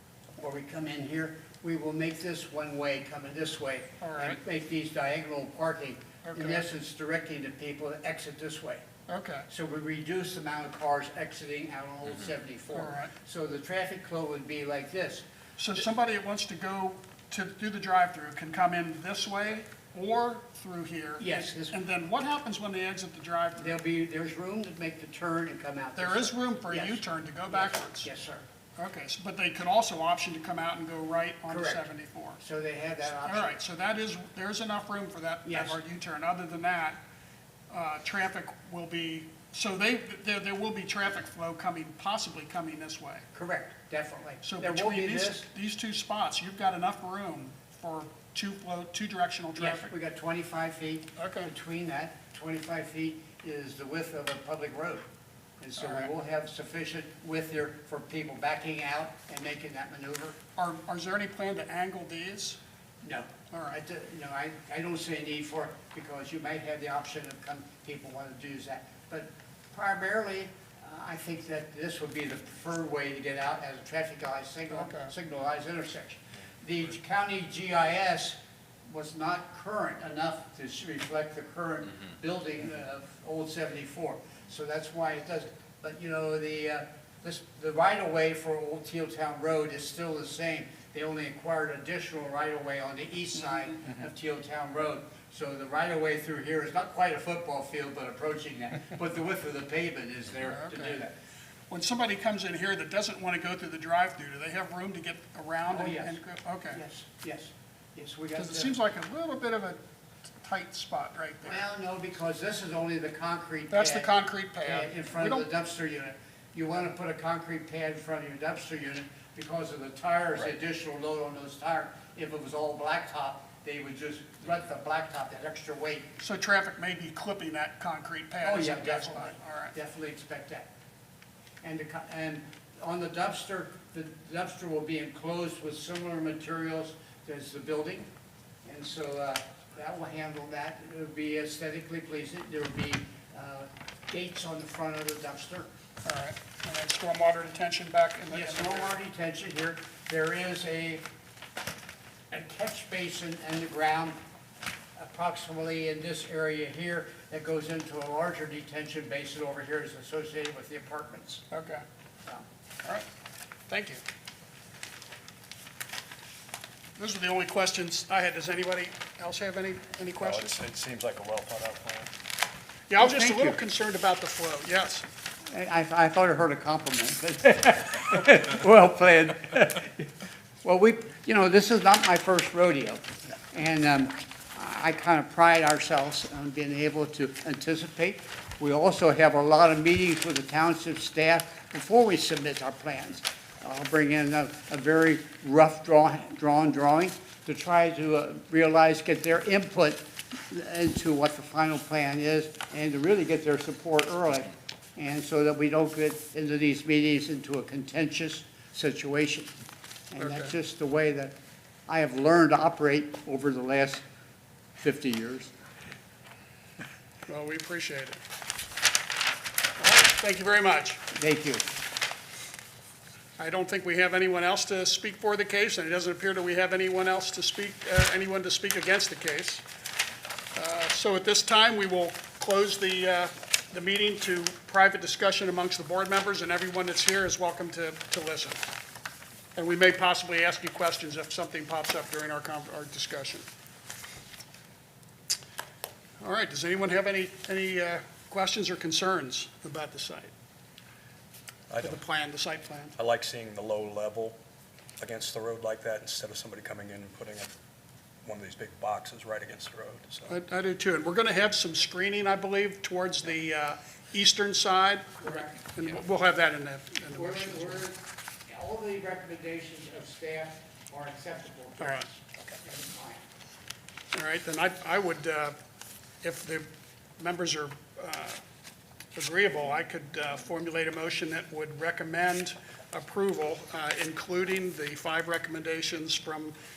where we come in here, we will make this one-way coming this way. All right. And make these diagonal parking, in Okay. essence directing the people to exit this way. Okay, So we reduce the amount of cars exiting out on Old All 74. right. So the traffic flow would be like this. so somebody that wants to go to, do the drive-through can come in this way or through here? Yes, this- And then what happens when they exit the drive-through? There'll be, there's room to make the turn and come out. this There is way. room for a Yes. U-turn to go Yes. backwards? Yes, sir. Okay, so- but they could also option to come out and go right onto Correct. 74? So they have that All option. right, so that is, there's enough room for that, that Yes. hard U-turn. Other than that, uh, traffic will be, so they, there, there will be traffic flow coming, possibly coming this way. Correct, definitely. So There will be between this. these, these two spots, you've got enough room for two flow, two directional Yes, traffic. we got 25 feet. Okay. Between that, 25 feet is the width of a public road. And so All right. we will have sufficient width here for people backing out and making that maneuver. Are, are there any plan to angle these? No. All right. I do- No, I, I don't see a need for it because you might have the option of come, people want to do that. But primarily, uh, I think that this would be the preferred way to get out as a traffic light signal, Okay. signalized intersection. The county GIS was not current enough to s- reflect the current building of Old 74. So that's why it doesn't. But, you know, the, uh, this, the right-of-way for Old Teal Town Road is still the same. They only acquired additional right-of-way on the east Mm-hmm. side of Teal Town Road. So the right-of-way through here is not quite a football field, but approaching that. But the width of the pavement is there to do that. When somebody comes in here that doesn't want to go through the drive-through, do they have room to get around? Oh, and- yes. and go- Okay. Yes, yes, yes, we got Because it the- seems like a little bit of a tight spot right there. Well, no, because this is only the concrete That's the pad. concrete pad pad. in We front don't- of the dumpster unit. You want to put a concrete pad in front of your dumpster unit because of the tires, the additional load on those tires. If it was all blacktop, they would just let the blacktop, that extra weight. So traffic may be clipping that concrete pad. Oh, as yeah, it goes definitely, by. All right. definitely expect that. And the, co- and on the dumpster, the dumpster will be enclosed with similar materials as the building. And so, uh, that will handle that, it'll be aesthetically pleasing, there'll be, uh, gates on the front of the dumpster. All right. And then stormwater detention back in the. Yes, no more detention here, there is a, a catch basin in the ground approximately in this area here that goes into a larger detention basin over here is associated with the apartments. Okay. So, All right. Thank you. Those are the only questions I had. Does anybody else have any, any Well, questions? it's- It seems like a well-thought-out plan. Yeah, I was just a Thank little you. concerned about the flow. Yes. I, I I thought I heard a compliment, but, well played. Well, we, you know, this is not my first rodeo, and um, I kind of pride ourselves on being able to anticipate. We also have a lot of meetings with the township staff before we submit our plans. I'll bring in a, a very rough draw, drawn drawing to try to uh, realize, get their input into what the final plan is, and to really get their support early, and so that we don't get into these meetings into a contentious situation. And that's Okay. just the way that I have learned to operate over the last 50 years. Well, we appreciate it. All right. Thank you very much. Thank you. I don't think we have anyone else to speak for the case, and it doesn't appear that we have anyone else to speak, uh, anyone to speak against the case. Uh, So at this time, we will close the, uh, the meeting to private discussion amongst the board members, and everyone that's here is welcome to, to listen. And we may possibly ask you questions if something pops up during our, con- our discussion. All right, does anyone have any, any uh, questions or concerns about the site? I The don't, plan, the site plan? I like seeing the low level against the road like that instead of somebody coming in and putting up one of these big boxes right against the road, so. I I do too, and we're going to have some screening, I believe, towards the uh, eastern side. Correct. And we'll- we'll have that in the, in the We're, motion as well. we're, all the recommendations of staff are acceptable. to All right. us. And fine. All right, then I, I would, uh, if the members are uh, agreeable, I could uh, formulate a motion that would recommend approval, uh, including the five recommendations from,